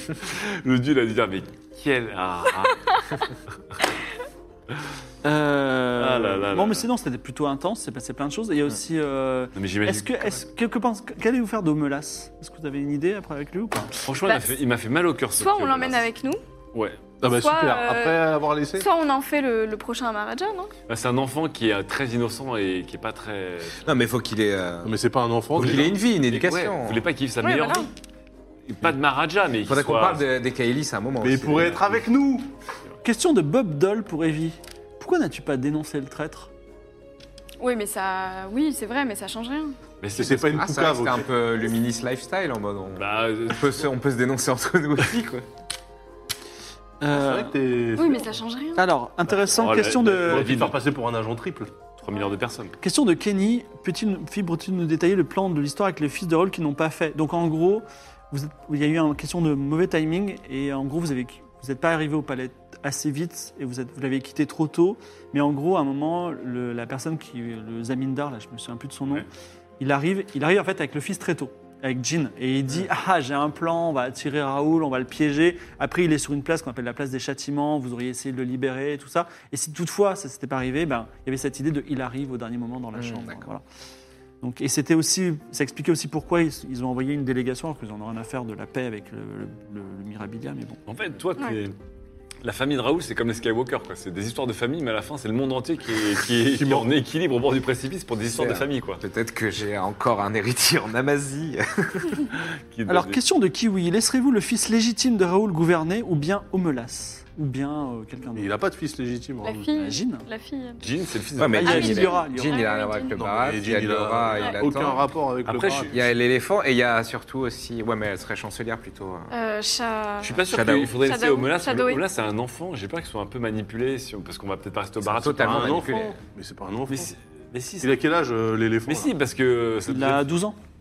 Le dieu, il a dû dire, mais quel rat. Euh, Ah là là bon, là mais là. sinon, c'était plutôt intense, c'est passé plein de choses. Il y a aussi... euh, Non, mais j'imagine. est-ce que, est-ce, que, que pense, qu'allez-vous faire d'Omelas Est-ce que vous avez une idée après avec lui ou pas Franchement, il m'a Bah, fait- il m'a fait, mal au cœur. ce Soit truc, on l'emmène là. avec nous, Ouais. Ah bah Soit, super, euh, après avoir laissé. Soit on en fait le, le prochain hein. Maharaja, non Bah, c'est un enfant qui est euh, très innocent et qui est pas très. Non, mais faut qu'il ait, euh, Non, Ah, mais c'est pas un enfant. faut qu'il ait une vie, une Ouais, éducation. vous voulez pas qu'il vive sa Ouais, meilleure voilà. vie Pas de Maharaja, mais Il qu'il faudrait qu'on soit- parle de- des Kaelis à un moment. Mais il aussi. pourrait être avec nous Question de Bob Doll pour Evie. Pourquoi n'as-tu pas dénoncé le traître Oui, mais ça. Oui, c'est vrai, mais ça change rien. Mais C'est- C'est pas une Ah, c'est vrai que poucave. c'était ok. un peu le minis lifestyle en mode. On... Bah, euh, on peut, se, on peut se dénoncer entre nous aussi, quoi. Ah, C'est Euh, vrai que t'es. Oui, mais ça change rien. Alors, intéressant, Oh, la- question, la- de, T'aurais dû te faire passer pour un agent triple. 3 milliards de personnes. question de Kenny. Peux-tu nous- Fi, pourrais-tu nous détailler le plan de l'histoire avec les fils de rôle qui n'ont pas fait Donc, en gros, vous êtes- il y a eu une question de mauvais timing et en gros, vous n'êtes vous êtes pas arrivé au palais assez vite et vous, êtes- vous l'avez quitté trop tôt. Mais en gros, à un moment, le- la personne qui. le Zamindar, là, je me souviens plus de son nom, Ouais. il, arrive, il arrive en fait avec le fils très tôt. Avec Jean, et il dit Ah, j'ai un plan, on va attirer Raoul, on va le piéger. Après, il est sur une place qu'on appelle la place des châtiments, vous auriez essayé de le libérer et tout ça. Et si toutefois ça s'était pas arrivé, ben, il y avait cette idée de il arrive au dernier moment dans la Mmh, chambre. d'accord. Voilà. Donc, et c'était aussi, ça expliquait aussi pourquoi ils, ils ont envoyé une délégation, alors qu'ils n'en ont rien à faire de la paix avec le, le- le- le Mirabilia, mais bon. En fait, toi, t'es- la famille de Raoul, c'est comme les Skywalker, quoi. C'est des histoires de famille, mais à la fin, c'est le monde entier qui est, qui est- qui est en équilibre au bord du précipice pour des histoires de un- famille, quoi. Peut-être que j'ai encore un héritier en Amazie. Qui- Alors, des- question de Kiwi laisserez-vous le fils légitime de Raoul gouverner ou bien Omelas Ou bien euh, quelqu'un Mais d'autre il a pas de fils légitime. La hein. fille. Imagine. La fille. Jean, c'est le fils de Ouais, mais Ah Jean, oui, il, Ah, il y aura, il y a- aura. Jean, il a rien à voir avec le Non, barat, mais il y Jean, a Laura, il a aucun rapport avec le Après, barat. je- Il y a l'éléphant et il y a surtout aussi. Ouais, mais elle serait chancelière plutôt. hein. Euh, chat. Je suis pas sûr Shadow. qu'il faudrait laisser Shadow. Omelas. parce que Shadow, oui. Omelas, c'est un enfant. J'ai peur qu'il soit un peu manipulé, si on- parce qu'on va peut-être pas rester au Ils barat. sont totalement un enfant. manipulés. Mais c'est pas un enfant. Ah, Mais si, mais si, Il a quel âge euh, l'éléphant mais là si, parce que ça Il devait- a 12 ans.